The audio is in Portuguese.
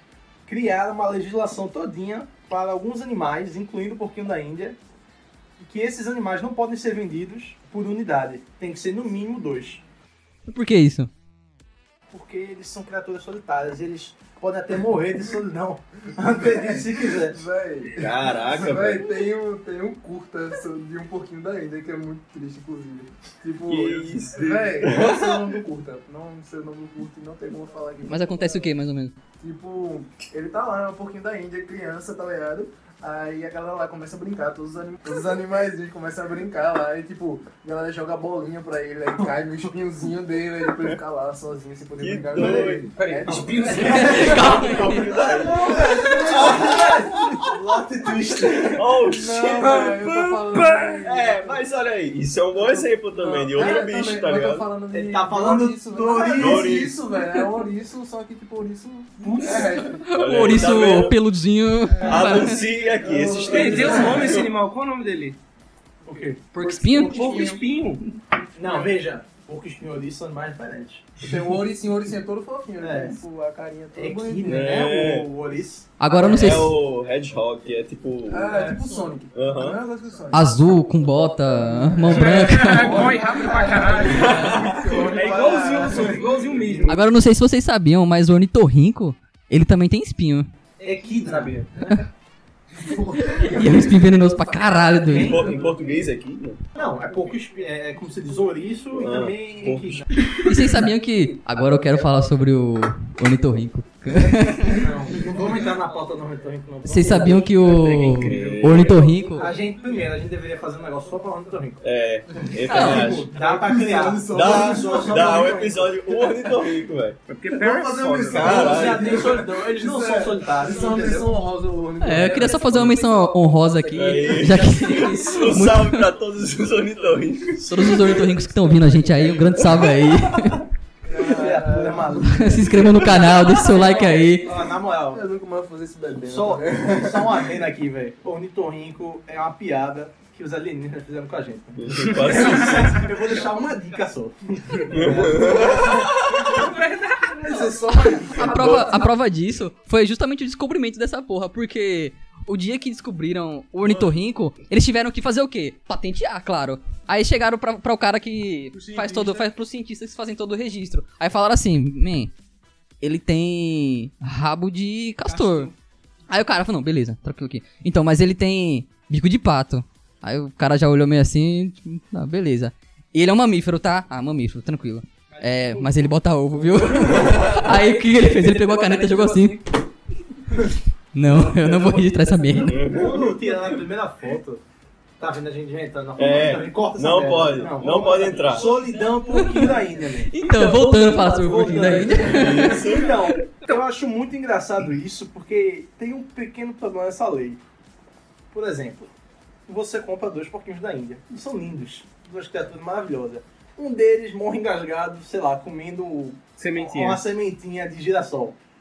criaram uma legislação todinha para alguns animais, incluindo o porquinho da Índia, que esses animais não podem ser vendidos por unidade. Tem que ser no mínimo dois Por que isso? porque eles são criaturas solitárias, eles podem até morrer de solidão antes disso, se quiser. Véi, Caraca, velho. véi, tem um, tem um curta so- de um pouquinho da Índia que é muito triste, inclusive. Tipo, Que isso, véi, não sei o nome do curta. Não sei o nome do curta e não tem como falar aqui. Mas acontece o que, mais ou menos? Tipo, ele tá lá, é um pouquinho da Índia, criança, tá ligado? Aí a galera lá começa a brincar, todos os, anim... os animaizinhos começam a brincar lá, e tipo, a galera joga bolinha pra ele, aí cai no espinhozinho dele, aí depois fica lá sozinho sem poder Que brincar com doido. ele. É, tipo, Plot twist. Oh, shit. não, velho, eu tô falando. de- É, mas olha aí, isso é um bom exemplo também de Não, outro é, bicho, também, tá mas eu tô ligado? falando de, Ele tá falando de ouriço, velho. Não, douriço. É ouriço, velho. É ouriço, só que tipo, ouriço. Putz. É, Olha aí, Ouriço tá vendo? peludinho. Anuncie aqui esses Ele tempos. deu um nome esse animal, qual é o nome dele? Porco espinho? Porco espinho. Não, veja, porcos pinholis são animais diferentes. tem o ouricinho, o ouricinho é todo fofinho, né? É. Tipo, a carinha toda É que, bonitinha. né, É. o ouriço. Agora eu não sei É se. o Hedgehog, é tipo. Ah, é tipo Sonic. É a Aham. mesma coisa que o Sonic. Azul, com bota, mão É. branca. Corre rápido pra caralho. É igualzinho o Sonic, igualzinho mesmo. Agora eu não sei se vocês sabiam, mas o ornitorrinco, ele também tem espinho. Equidna. Sabia? E é um espinho venenoso pra caralho, Em, doido. por- em português aqui? né? Não, é porco, espi- é como se diz, ouriço e Ah, também porco. equidna. E vocês sabiam que. Agora eu quero falar sobre o ornitorrinco. Não, não vamos entrar na pauta do ornitorrinco, não. Vocês sabiam que o é incrível. ornitorrinco. A gente, primeiro, a gente deveria fazer um negócio só pra ornitorrinco. É, eu também Ah, acho. Dá É pra criar. Dá, só- só dá o pra ornitorrinco. episódio O Ornitorrinco, velho. É porque pera fazer foda, um né? ensaio. Eles já Caralho. têm solidão, eles não Isso são é- solitários. Isso é uma entendeu? menção honrosa ao Ornitorrinco. É, eu queria só fazer uma menção honrosa aqui. Aí. Já que Um salve pra todos os Ornitorrincos. todos os ornitorrincos que estão ouvindo a gente aí, um grande salve aí. Criatura maluca. Se inscreva no canal, deixa seu like aí. Ó, Na moral, Eu nunca mais vou fazer esse bebê. Só, né? só um adendo aqui, velho. O Nitorrinco é uma piada que os alienígenas fizeram com a gente. Eu vou deixar uma dica só. Isso é só uma dica. A prova, a prova disso foi justamente o descobrimento dessa porra, porque o dia que descobriram o ornitorrinco, eles tiveram que fazer o quê? Patentear, claro. Aí chegaram pra, pra o cara que faz todo, faz pros cientistas que fazem todo o registro. Aí falaram assim, man, ele tem rabo de castor. Aí o cara falou, não, beleza, tranquilo aqui. Então, mas ele tem bico de pato. Aí o cara já olhou meio assim, tipo, ah, beleza. E ele é um mamífero, tá? Ah, mamífero, tranquilo. É, mas ele bota ovo, viu? Aí o que ele fez? Ele pegou a caneta e jogou assim. Não, eu não vou registrar essa merda. Quando tirar na primeira foto, tá vendo a gente já entrando na foto? É, Nitorrinco, corta essa Não merda. pode, não vamos pode cortar. entrar. Solidão por pouquinho da Índia, velho. Então, voltando a falar sobre o Voltando. Porquinho da Índia. Então, eu acho muito engraçado isso, porque tem um pequeno problema nessa lei. Por exemplo, você compra dois porquinhos da Índia. Eles são lindos. Duas criaturas maravilhosas. Um deles morre engasgado, sei lá, comendo uma Sementinha. sementinha de girassol.